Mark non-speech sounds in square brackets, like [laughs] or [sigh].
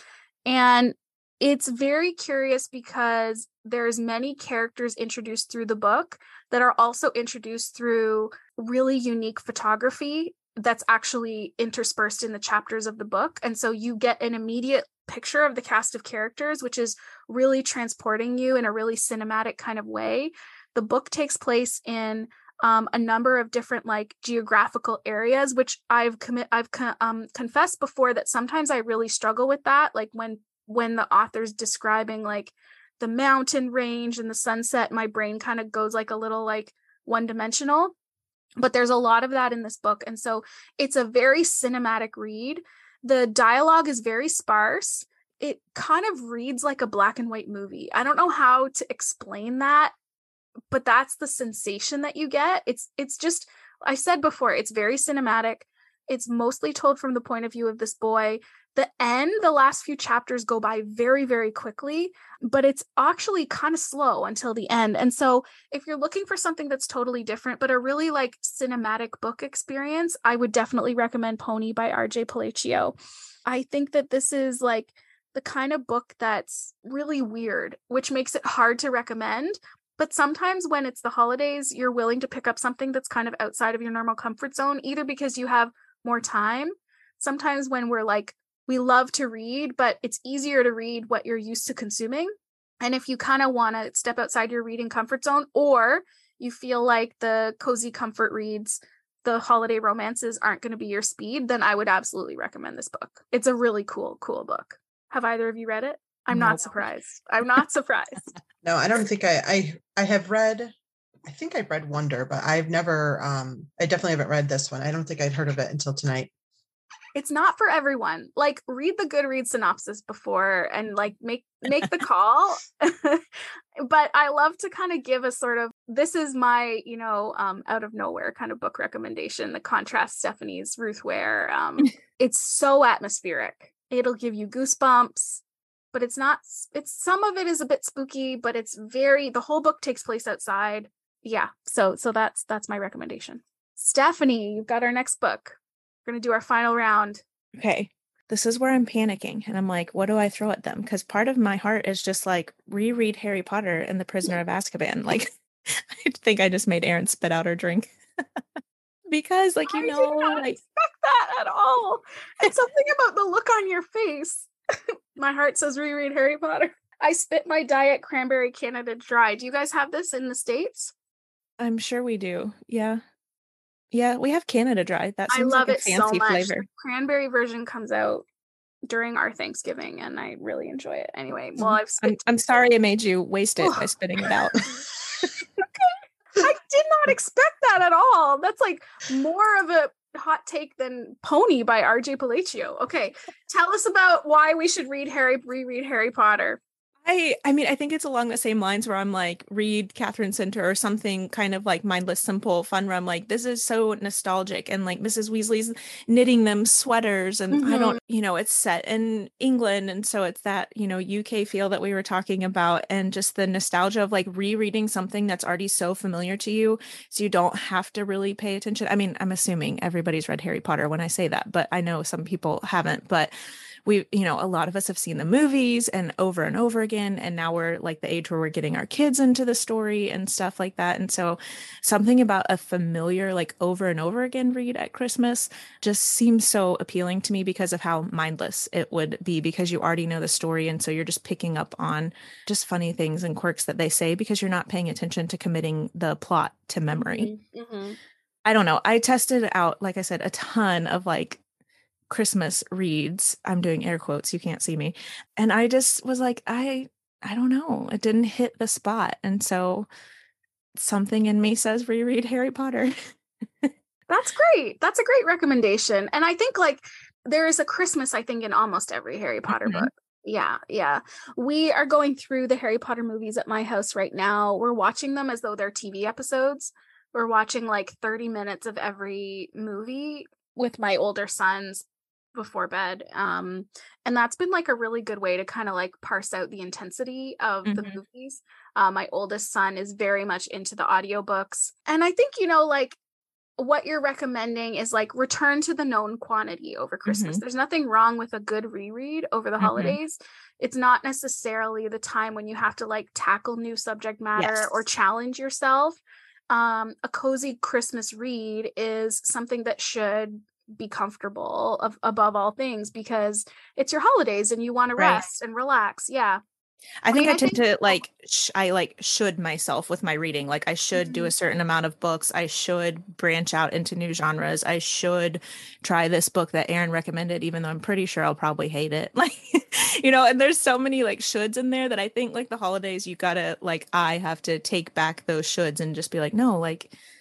And it's very curious because there's many characters introduced through the book that are also introduced through really unique photography that's actually interspersed in the chapters of the book. And so you get an immediate picture of the cast of characters which is really transporting you in a really cinematic kind of way. The book takes place in um, a number of different like geographical areas which i've commit i've um, confessed before that sometimes i really struggle with that like when when the author's describing like the mountain range and the sunset my brain kind of goes like a little like one dimensional but there's a lot of that in this book and so it's a very cinematic read. The dialogue is very sparse. It kind of reads like a black and white movie. I don't know how to explain that but that's the sensation that you get. It's it's just i said before it's very cinematic. It's mostly told from the point of view of this boy the end the last few chapters go by very very quickly but it's actually kind of slow until the end and so if you're looking for something that's totally different but a really like cinematic book experience i would definitely recommend pony by rj palacio i think that this is like the kind of book that's really weird which makes it hard to recommend but sometimes when it's the holidays you're willing to pick up something that's kind of outside of your normal comfort zone either because you have more time sometimes when we're like we love to read, but it's easier to read what you're used to consuming. And if you kind of want to step outside your reading comfort zone, or you feel like the cozy comfort reads, the holiday romances aren't going to be your speed, then I would absolutely recommend this book. It's a really cool, cool book. Have either of you read it? I'm no. not surprised. I'm not surprised. [laughs] no, I don't think I, I I have read I think I've read Wonder, but I've never um I definitely haven't read this one. I don't think I'd heard of it until tonight it's not for everyone. Like read the Goodreads synopsis before and like make make the call. [laughs] [laughs] but I love to kind of give a sort of this is my, you know, um out of nowhere kind of book recommendation, the contrast Stephanie's Ruth Ware. Um [laughs] it's so atmospheric. It'll give you goosebumps, but it's not it's some of it is a bit spooky, but it's very the whole book takes place outside. Yeah. So so that's that's my recommendation. Stephanie, you've got our next book. We're going to do our final round. Okay. This is where I'm panicking and I'm like, what do I throw at them? Because part of my heart is just like reread Harry Potter and the Prisoner of Azkaban. Like, [laughs] I think I just made Erin spit out her drink. [laughs] because, like, you I know, like, expect that at all. It's something about the look on your face. [laughs] my heart says reread Harry Potter. I spit my diet cranberry Canada dry. Do you guys have this in the States? I'm sure we do. Yeah. Yeah, we have Canada Dry. That I love like it so much. Flavor. The cranberry version comes out during our Thanksgiving, and I really enjoy it. Anyway, well, mm-hmm. I've. I'm, I'm sorry I made you waste it by spitting it out. [laughs] I did not expect that at all. That's like more of a hot take than Pony by RJ Palacio. Okay, tell us about why we should read Harry reread Harry Potter. I I mean I think it's along the same lines where I'm like read Katherine Center or something kind of like mindless simple fun where I'm like this is so nostalgic and like Mrs. Weasley's knitting them sweaters and mm-hmm. I don't you know it's set in England and so it's that you know UK feel that we were talking about and just the nostalgia of like rereading something that's already so familiar to you so you don't have to really pay attention. I mean I'm assuming everybody's read Harry Potter when I say that but I know some people haven't but we you know a lot of us have seen the movies and over and over again and now we're like the age where we're getting our kids into the story and stuff like that and so something about a familiar like over and over again read at christmas just seems so appealing to me because of how mindless it would be because you already know the story and so you're just picking up on just funny things and quirks that they say because you're not paying attention to committing the plot to memory mm-hmm. mm-hmm. I don't know. I tested out, like I said, a ton of like Christmas reads. I'm doing air quotes, you can't see me. And I just was like, I I don't know. It didn't hit the spot. And so something in me says reread Harry Potter. [laughs] That's great. That's a great recommendation. And I think like there is a Christmas, I think, in almost every Harry Potter mm-hmm. book. Yeah, yeah. We are going through the Harry Potter movies at my house right now. We're watching them as though they're TV episodes. We're watching like 30 minutes of every movie with my older sons before bed um and that's been like a really good way to kind of like parse out the intensity of mm-hmm. the movies uh, my oldest son is very much into the audiobooks and i think you know like what you're recommending is like return to the known quantity over Christmas. Mhm. There's nothing wrong with a good reread over the Mhm. holidays. It's not necessarily the time when you have to like tackle new subject matter or challenge yourself. Um, a cozy Christmas read is something that should be comfortable of, above all things because it's your holidays and you want to Right. rest and relax. Yeah. I think mean, I, I tend think- to like sh- I like should myself with my reading. Like I should do Mhm. a certain amount of books. I should branch out into new genres. I should try this book that Erin recommended, even though I'm pretty sure I'll probably hate it. [laughs] Like, you know, and there's so many like shoulds in there that I think like the holidays, you gotta like I have to take back those shoulds and just be like, no, like